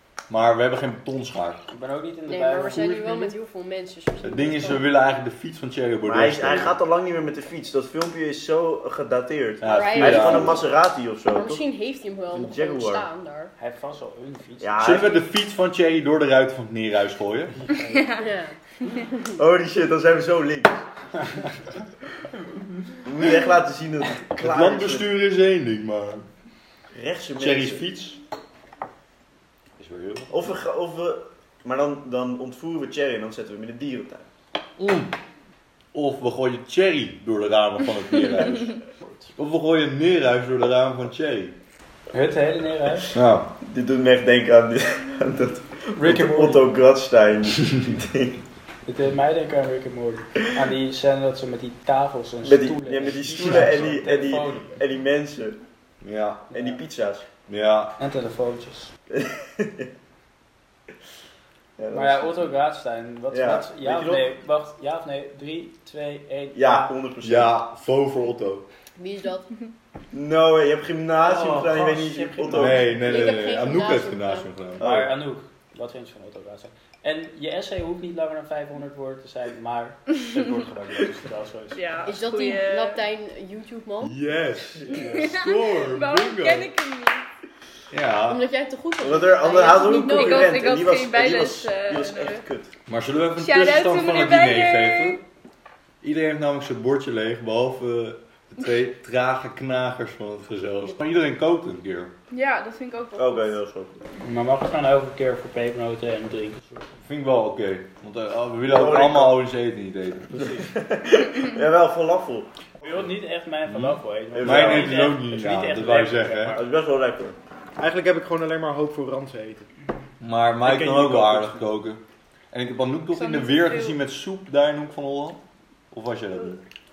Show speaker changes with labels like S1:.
S1: Maar we hebben geen betonschaar.
S2: Ik ben ook niet in de
S3: Nee,
S2: bui-
S3: maar we zijn nu wel met heel veel mensen. dus misschien
S1: Het ding is, we
S3: wel-
S1: willen eigenlijk de fiets van Thierry Baudet.
S4: Maar hij, is- hij
S1: stelen.
S4: gaat al lang niet meer met de fiets. Dat filmpje is zo gedateerd.
S1: Ja,
S3: Hij
S4: Hij
S1: vier
S4: is
S1: jaar.
S4: gewoon een Maserati of
S3: Maar
S4: zo, toch?
S3: misschien heeft hij hem wel
S4: Een
S3: nog gewoon
S4: Jaguar.
S3: staan daar.
S2: Hij heeft vast wel een fiets.
S4: Ja, hij-
S1: Zullen we de fiets van Thierry door de ruit van het neerhuis gooien?
S3: Ja.
S4: Holy shit, dan zijn we zo links. We moeten echt laten zien dat het
S1: Het
S4: klaar is.
S1: landbestuur is één ding, maar...
S4: Rechtse
S1: Thierry's
S4: mensen.
S1: fiets... Is weer heel...
S4: Of we, ga- of we... Maar dan, dan ontvoeren we Cherry en dan zetten we hem in de dierentuin.
S1: Mm. Of we gooien Thierry door de ramen van het neerhuis. of we gooien het neerhuis door de ramen van Thierry.
S2: Het hele neerhuis.
S1: Nou,
S4: Dit doet me echt denken aan, die- aan dat
S2: Rick
S4: Otto Gradstein. ding.
S2: Het deed mij denken aan Rick and Morty. Aan die scène dat ze met die tafels en
S4: Met die-
S2: stoelen...
S4: ja, met die
S2: en
S4: stoelen en
S2: en
S4: die- en die-
S2: telefoon-
S4: En die mensen.
S1: Ja,
S4: En die
S2: Ja.
S4: pizza's.
S1: ja.
S2: En telefoontjes.
S4: Ja, dat
S2: Maar ja,
S4: is-
S2: Otto Graatstein, wat,
S4: Ja.
S2: wat, ja
S4: Weet
S2: of
S4: je nog?
S2: nee, wacht, ja of nee, 3, 2, 1,
S4: ja, 100%.
S1: Ja, faux voor Otto.
S3: Wie is dat?
S4: No, je hebt gymnasium
S2: Oh,
S4: gedaan, je
S2: gast,
S4: weet niet
S2: je hebt
S4: je Otto.
S2: gymnasium.
S1: Nee, nee, nee.
S3: Ik heb
S1: nee.
S3: geen
S1: Anouk heeft
S3: gymnasium
S1: gymnasium
S4: Oh,
S1: gedaan.
S2: Maar Anouk, wat vind je van Otto Graatstein? En je essay hoeft niet langer dan 500 woorden te zijn, maar het wordt gewaardeerd, dus het is wel zo.
S5: Ja,
S3: Is dat die
S5: goeie-
S3: Latijn YouTube-man?
S1: Yes! Score!
S5: Waarom
S1: bingo.
S5: ken ik hem niet?
S1: Ja,
S3: Omdat jij het te goed hebt.
S4: Want er
S3: Hij
S4: andere
S3: heeft
S4: hadden
S3: het
S4: ook een
S3: niet nodig.
S4: concurrent.
S5: Ik had- ik
S4: en die
S5: had
S4: was, en die was,
S5: geen bijles,
S4: die
S5: eh,
S4: was echt
S5: nodig.
S4: kut.
S1: maar zullen we even een
S5: Shout-out
S1: tussenstand
S5: to
S1: van het
S5: meneer
S1: diner
S5: Beijer.
S1: geven? Iedereen heeft namelijk zijn bordje leeg, behalve eh, de twee trage knagers van het gezelschap. Maar iedereen kookt een keer.
S5: Ja, dat vind ik ook wel
S1: Oh,
S4: Oké,
S5: goed.
S4: dat is goed.
S2: Maar mag ik dan elke keer voor pepernoten en drinken?
S1: Vind ik wel oké. Want eh, we willen ook
S4: Oh, ik-
S1: allemaal ouders eten niet eten.
S4: Jawel, falafel.
S2: Je wilt niet echt mijn falafel eten. want
S4: Hm. Mijn
S2: het is
S1: eten is ook
S2: echt-
S1: niet,
S2: het is
S1: ja,
S2: echt
S1: dat wou je
S2: lekker,
S1: zeggen, hè.
S2: maar-
S4: Dat is best wel lekker.
S6: Eigenlijk heb ik gewoon alleen maar hoop voor Rans eten.
S1: Maar
S6: Ik
S1: Mike
S6: ken
S1: kan
S6: jullie
S1: ook wel
S6: ook
S1: aardig
S6: goed.
S1: koken. En ik heb Anouk toch
S5: zal
S1: in de
S5: niet
S1: weer
S5: veel-
S1: gezien met soep daar in Hoek van Holland? Of was jij dat niet?